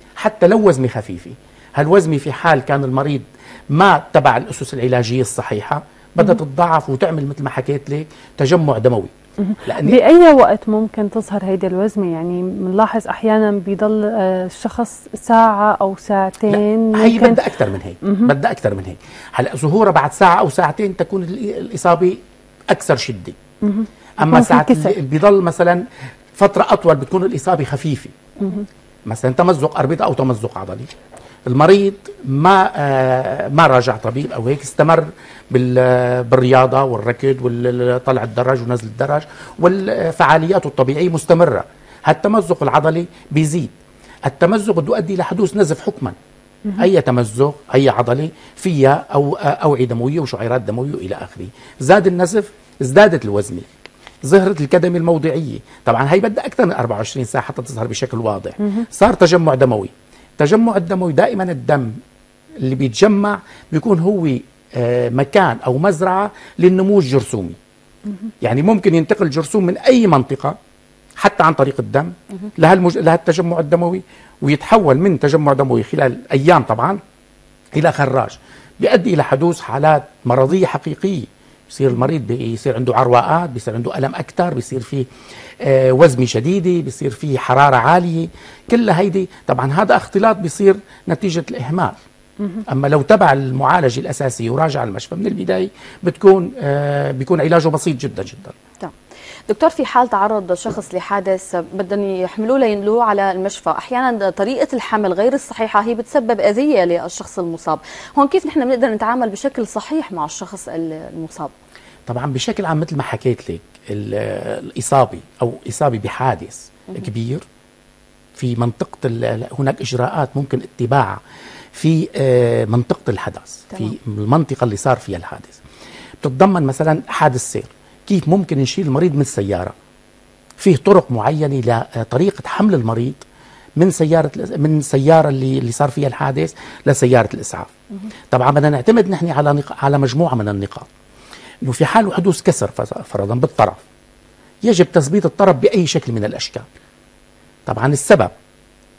حتى لو وزمه خفيفة هالوزمه في حال كان المريض ما تبع الأسس العلاجية الصحيحة بدها تتضاعف وتعمل مثل ما حكيت لك تجمع دموي. لأن بأي وقت ممكن تظهر هيدي الوزمة؟ يعني بنلاحظ أحيانا بيضل آه، الشخص ساعة أو ساعتين لا هي بدها أكثر من هيك بدها أكثر من هيك. هلأ ظهورها بعد ساعة أو ساعتين تكون ال- الإصابة أكثر شدة. أما يكون في ساعات بيضل مثلا فترة أطول بتكون الإصابة خفيفة. مثلا تمزق أربطة أو تمزق عضلي. المريض ما آه ما راجع طبيب أو هيك استمر بال- بالرياضة والركض وطلع الدرج ونزل الدرج والفعاليات الطبيعية مستمرة. هالتمزق العضلي بيزيد. التمزق بده يؤدي إلى حدوث نزف حكما. أي تمزق أي عضله فيها أو أوعية دموية وشعيرات دموية إلى آخره. زاد النزف ازدادت الوزنه ظهرت الكدمه الموضعية. طبعا هي بدها أكثر من 24 ساعة حتى تظهر بشكل واضح. صار تجمع دموي. التجمع الدموي دائما الدم اللي بيتجمع بيكون هو آه، مكان أو مزرعة للنمو الجرثومي. يعني ممكن ينتقل جرثوم من أي منطقة حتى عن طريق الدم لهالمج... لهالتجمع الدموي ويتحول من تجمع دموي خلال أيام طبعا إلى خراج بيؤدي إلى حدوث حالات مرضية حقيقية. بصير المريض بيصير عنده عرواءات بيصير عنده ألم أكثر بيصير فيه آه، وزمه شديدة بيصير فيه حرارة عالية كلها هيدي طبعا هذا اختلاط بيصير نتيجة الإهمال. أما لو تبع المعالجة الأساسية وراجع المشفى من البداية بتكون آه، بيكون علاجه بسيط جدا جدا. دكتور في حال تعرض شخص لحادث بدهم يحملوه لينقلوه على المشفى أحيانا طريقة الحمل غير الصحيحة هي بتسبب أذية للشخص المصاب. هون كيف نحن بنقدر نتعامل بشكل صحيح مع الشخص المصاب؟ طبعا بشكل عام مثل ما حكيت لك ال- الإصابة أو إصابة بحادث كبير في منطقة هناك إجراءات ممكن اتباعها في آه، منطقة الحدث في. المنطقة اللي صار فيها الحادث. بتتضمن مثلا حادث سير. كيف ممكن نشيل المريض من السيارة؟ فيه طرق معينة لطريقه حمل المريض من سيارة الإس- من السياره اللي اللي صار فيها الحادث لسيارة الإسعاف. طبعا بدنا نعتمد نحن على على مجموعة من النقاط. إنه في حال حدوث كسر فرضا بالطرف يجب تثبيت الطرف بأي شكل من الأشكال. طبعا السبب